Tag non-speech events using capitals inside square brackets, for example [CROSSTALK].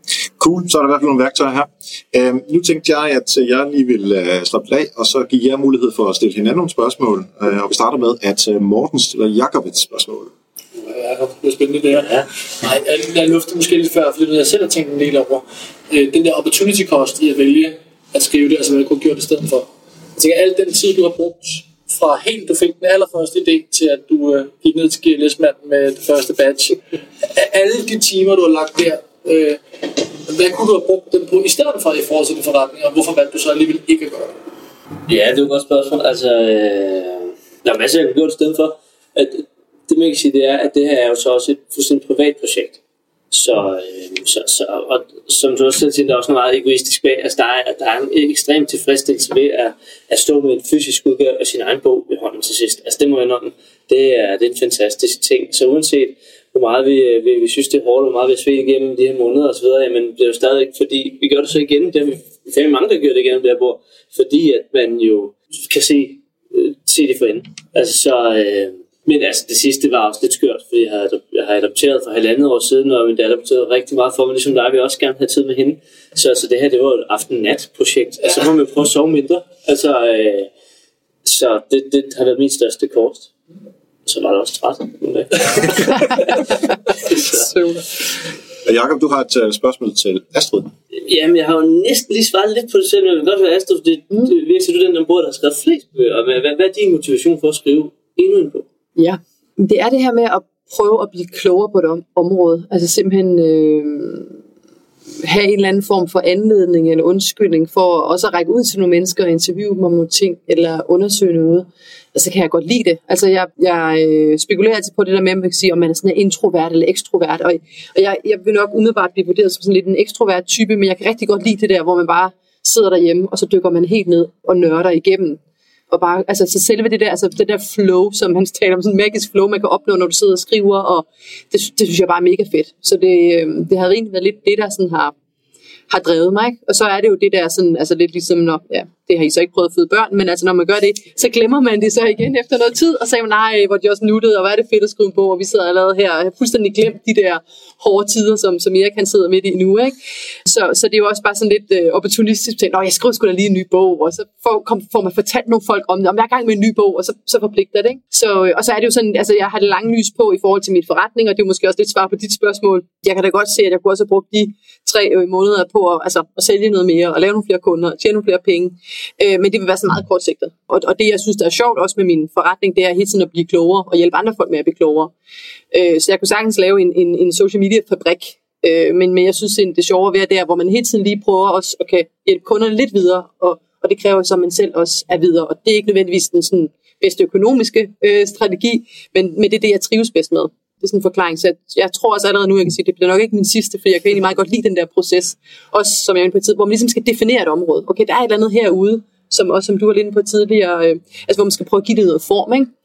Cool, så er der i hvert fald nogle værktøjer her. Øhm, nu tænkte jeg, at jeg lige vil øh, slappe af, og så give jer mulighed for at stille hinanden nogle spørgsmål. Øh, og vi starter med, at øh, Morten stiller Jakob et spørgsmål. Jacob. Det er spændende det her. Ja. Nej, jeg, jeg lufter måske lidt før, fordi jeg selv har tænkt en del over. Øh, den der opportunity cost i at vælge at skrive det, altså hvad jeg kunne have gjort i stedet for. Jeg tænker, al den tid, du har brugt fra helt du fik den allerførste idé til at du øh, gik ned til gls med det første batch. Alle de timer, du har lagt der, øh, hvad kunne du have brugt dem på i stedet for i forhold til din forretning, og hvorfor valgte du så alligevel ikke at gøre det? Ja, det er et godt spørgsmål. Altså, øh, der er masser, jeg kunne gøre det i stedet for. At, det man kan sige, det er, at det her er jo så også et fuldstændig privat projekt. Så, øh, så, så og som du også selv siger, der er også noget meget egoistisk bag. Altså, der er, der er en ekstrem tilfredsstillelse ved at, at stå med en fysisk udgave af sin egen bog i hånden til sidst. Altså, det må jeg indrømme. Det er, det er en fantastisk ting. Så uanset hvor meget vi, øh, vi, vi synes, det er hårdt, hvor meget vi har svedt igennem de her måneder osv., jamen det er jo stadig fordi, vi gør det så igen. Det er vi mange, der gør det igennem der bord. Fordi at man jo kan se, øh, se det for enden. Altså, så, øh, men altså, det sidste var også lidt skørt, fordi jeg har, jeg har adopteret for halvandet år siden, og min datter betød rigtig meget for mig, ligesom der vil også gerne have tid med hende. Så altså, det her, det var et aften-nat-projekt. Altså, så må man prøve at sove mindre. Altså, øh, så det, det har været min største kort. Så var det også træt. [LAUGHS] Jakob, du har et uh, spørgsmål til Astrid. Jamen, jeg har jo næsten lige svaret lidt på det selv, men jeg vil godt høre Astrid, det, det virker du den, der bor, der har skrevet flest bøger. Hvad, hvad, hvad er din motivation for at skrive endnu en bog? Ja, det er det her med at prøve at blive klogere på det område. Altså simpelthen øh, have en eller anden form for anledning eller undskyldning for også at række ud til nogle mennesker og interviewe dem om nogle ting eller undersøge noget. Altså kan jeg godt lide det. Altså jeg, jeg øh, spekulerer altid på det der med, at man kan sige, om man er sådan en introvert eller ekstrovert. Og, og jeg, jeg vil nok umiddelbart blive vurderet som sådan lidt en ekstrovert type, men jeg kan rigtig godt lide det der, hvor man bare sidder derhjemme, og så dykker man helt ned og nørder igennem og bare, altså så selve det der, altså det der flow, som han taler om, sådan en magisk flow, man kan opnå, når du sidder og skriver, og det, det synes jeg bare er mega fedt. Så det, øhm, det har egentlig været lidt det, der sådan har, har drevet mig. ikke? Og så er det jo det der sådan, altså lidt ligesom, når, ja, det har I så ikke prøvet at føde børn, men altså når man gør det, så glemmer man det så igen efter noget tid, og siger man, nej, hvor de også nuttede, og hvad er det fedt at skrive på, og vi sidder allerede her og har fuldstændig glemt de der hårde tider, som, som Erik kan sidder midt i nu. Ikke? Så, så det er jo også bare sådan lidt øh, opportunistisk at jeg skriver sgu da lige en ny bog, og så får, kom, får man fortalt nogle folk om det, om jeg er i gang med en ny bog, og så, så forpligter det. Ikke? Så, og så er det jo sådan, altså jeg har det lange lys på i forhold til mit forretning, og det er måske også lidt svar på dit spørgsmål. Jeg kan da godt se, at jeg kunne også have brugt de tre øh, måneder på at, altså, at sælge noget mere, og lave nogle flere kunder, tjene nogle flere penge. Øh, men det vil være så meget kortsigtet. Og, og det, jeg synes, der er sjovt også med min forretning, det er hele tiden at blive klogere og hjælpe andre folk med at blive klogere. Øh, så jeg kunne sagtens lave en, en, en social media fabrik, øh, men, men jeg synes, det er sjovere ved det der, hvor man hele tiden lige prøver også at kan hjælpe kunderne lidt videre, og, og det kræver så, at man selv også er videre. Og det er ikke nødvendigvis den sådan, bedste økonomiske øh, strategi, men, men det er det, jeg trives bedst med. Det er sådan en forklaring. Så jeg, jeg tror også allerede nu, jeg kan sige, at det bliver nok ikke min sidste, for jeg kan egentlig meget godt lide den der proces. Også som jeg er på tid, hvor man ligesom skal definere et område. Okay, der er et eller andet herude, som også som du var lidt på tidligere, øh, altså hvor man skal prøve at give det noget form, ikke?